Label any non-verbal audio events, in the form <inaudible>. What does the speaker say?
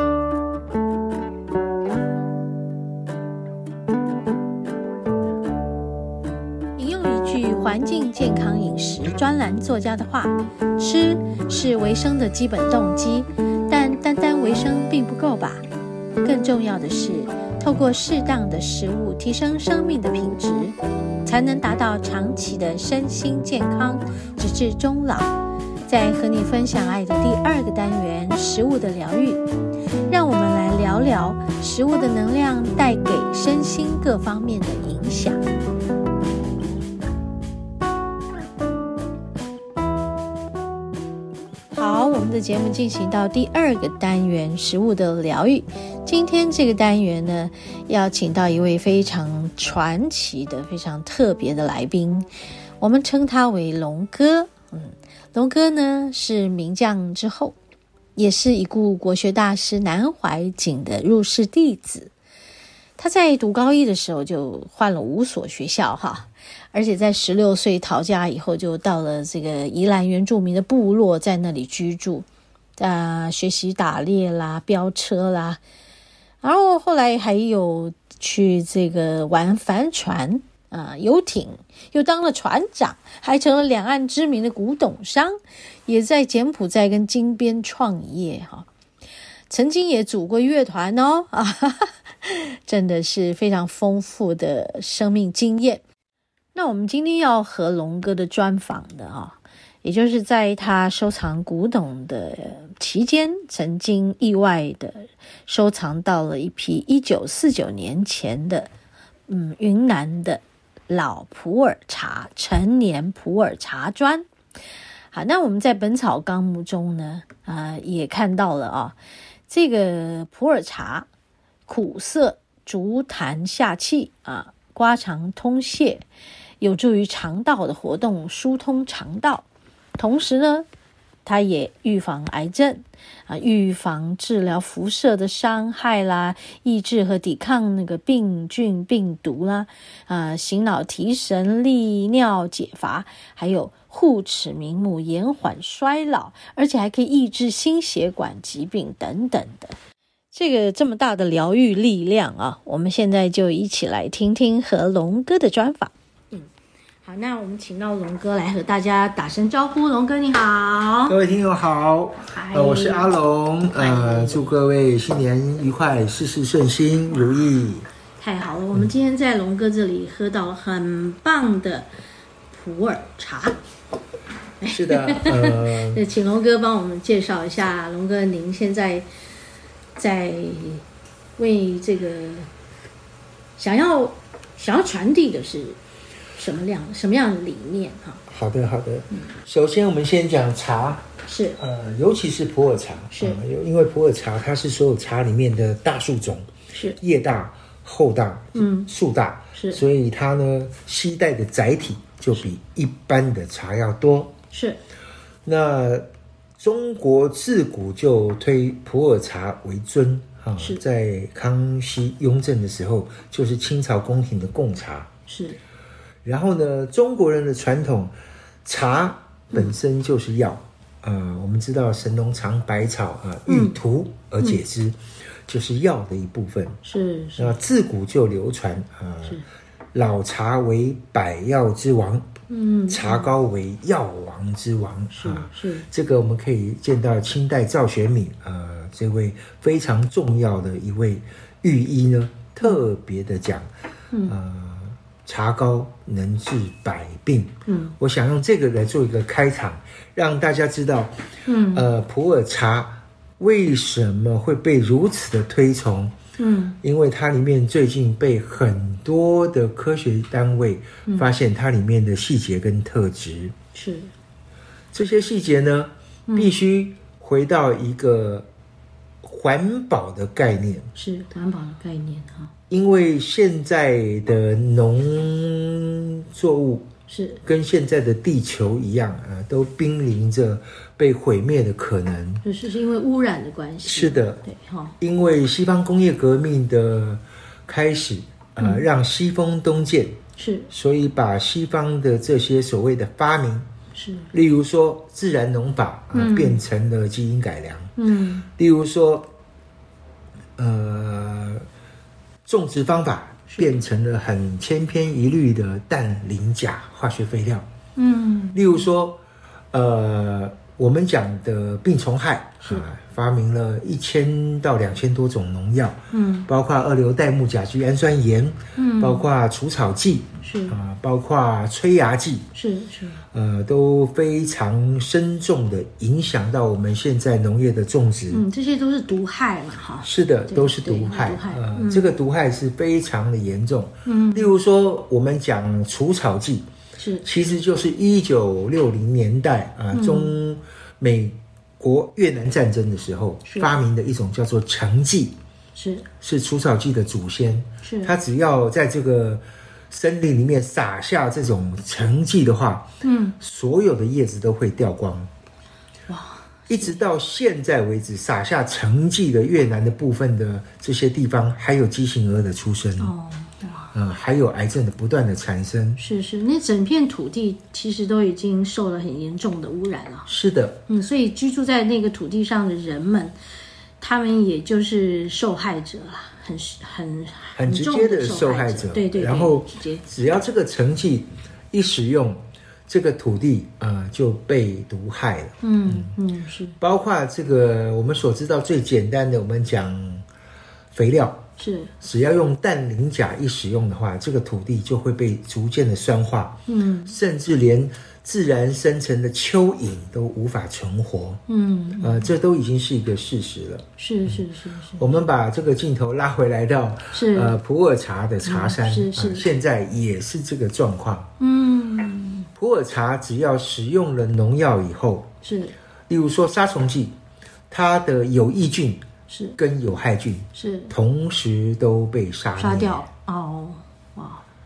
据环境健康饮食专栏作家的话，吃是维生的基本动机，但单单维生并不够吧？更重要的是，透过适当的食物提升生命的品质，才能达到长期的身心健康，直至终老。在和你分享爱的第二个单元——食物的疗愈，让我们来聊聊食物的能量带给身心各方面的影响。好，我们的节目进行到第二个单元——食物的疗愈。今天这个单元呢，要请到一位非常传奇的、非常特别的来宾，我们称他为龙哥。嗯，龙哥呢是名将之后，也是已故国学大师南怀瑾的入室弟子。他在读高一的时候就换了五所学校哈，而且在十六岁逃家以后，就到了这个宜兰原住民的部落，在那里居住，啊、学习打猎啦、飙车啦，然后后来还有去这个玩帆船啊、游艇，又当了船长，还成了两岸知名的古董商，也在柬埔寨跟金边创业哈、曾经也组过乐团哦啊。哈哈真的是非常丰富的生命经验。那我们今天要和龙哥的专访的啊、也就是在他收藏古董的期间，曾经意外的收藏到了一批一九四九年前的，嗯，云南的老普洱茶陈年普洱茶砖。好，那我们在《本草纲目》中呢，啊、也看到了啊，这个普洱茶苦涩、竹痰下气啊，刮肠通泄，有助于肠道的活动，疏通肠道。同时呢，它也预防癌症啊，预防治疗辐射的伤害啦，抑制和抵抗那个病菌、病毒啦，啊，醒脑提神、利尿解乏，还有护齿明目、延缓衰老，而且还可以抑制心血管疾病等等的。这个这么大的疗愈力量啊，我们现在就一起来听听和龙哥的专访。嗯，好，那我们请到龙哥来和大家打声招呼。龙哥你好， <laughs> 各位听友好，嗨呃，我是阿龙，呃，祝各位新年愉快，事事顺心如 <laughs> 意。太好了，我们今天在龙哥这里喝到了很棒的普洱茶。是的，呃，那请龙哥帮我们介绍一下，龙哥您现在在为这个想要想要传递的是什么样什么样的理念哈、好的好的。首先，我们先讲茶，是呃，尤其是普洱茶，是呃因因为普洱茶它是所有茶里面的大树种，是叶大、厚大、嗯，树大，是所以它呢吸带的载体就比一般的茶要多。是那中国自古就推普洱茶为尊啊是，在康熙、雍正的时候，就是清朝宫廷的贡茶。是然后呢，中国人的传统，茶本身就是药。呃，我们知道神农尝百草啊，嗯欲图而解之，就是药的一部分。是是那自古就流传啊、呃老茶为百药之王，嗯茶膏为药王之王是啊。是这个我们可以见到清代赵玄敏，呃，这位非常重要的一位御医呢，特别的讲，嗯呃，茶膏能治百病。嗯我想用这个来做一个开场，让大家知道，嗯呃，普洱茶为什么会被如此的推崇？嗯因为它里面最近被很多的科学单位嗯发现它里面的细节跟特质。是这些细节呢，必须回到一个环保的概念，是环保的概念哈、因为现在的农作物是跟现在的地球一样啊，都濒临着被毁灭的可能。就是是因为污染的关系是的，对哈、因为西方工业革命的开始，呃，让西风东渐，是所以把西方的这些所谓的发明，是例如说自然农法啊、变成了基因改良。嗯例如说，呃，种植方法变成了很千篇一律的氮磷钾化学肥料。嗯例如说，呃，我们讲的病虫害是啊发明了一千到两千多种农药，嗯包括二硫代木甲基氨酸盐，嗯，包括除草剂是啊、包括催芽剂，是是，呃，都非常深重的影响到我们现在农业的种植。嗯，这些都是毒害嘛，哈，是的，对都是对毒害，毒害呃，嗯这个毒害是非常的严重。嗯例如说，我们讲除草剂，是其实就是一九六零年代啊、嗯中美国越南战争的时候是发明的一种叫做橙剂，是是除草剂的祖先。是，它只要在这个森林里面撒下这种橙剂的话，嗯所有的叶子都会掉光。哇，一直到现在为止，撒下成绩的越南的部分的这些地方，还有畸形儿的出生，哦哇。嗯、还有癌症的不断的产生。是是，那整片土地其实都已经受了很严重的污染了。是的，嗯，所以居住在那个土地上的人们，他们也就是受害者啦，很很很直重接的受受害者者。对对对，然后嗯直接只要这个成绩一使用，这个土地呃就被毒害了。嗯嗯是包括这个我们所知道最简单的，我们讲肥料，是只要用氮磷钾一使用的话，这个土地就会被逐渐的酸化。嗯甚至连自然生成的蚯蚓都无法存活，嗯呃，这都已经是一个事实了。是是是是我们把这个镜头拉回来到是呃普洱茶的茶山，嗯是是呃现在也是这个状况。嗯普洱茶只要使用了农药以后，是例如说杀虫剂，它的有益菌是跟有害菌是同时都被杀刷灭掉哦哇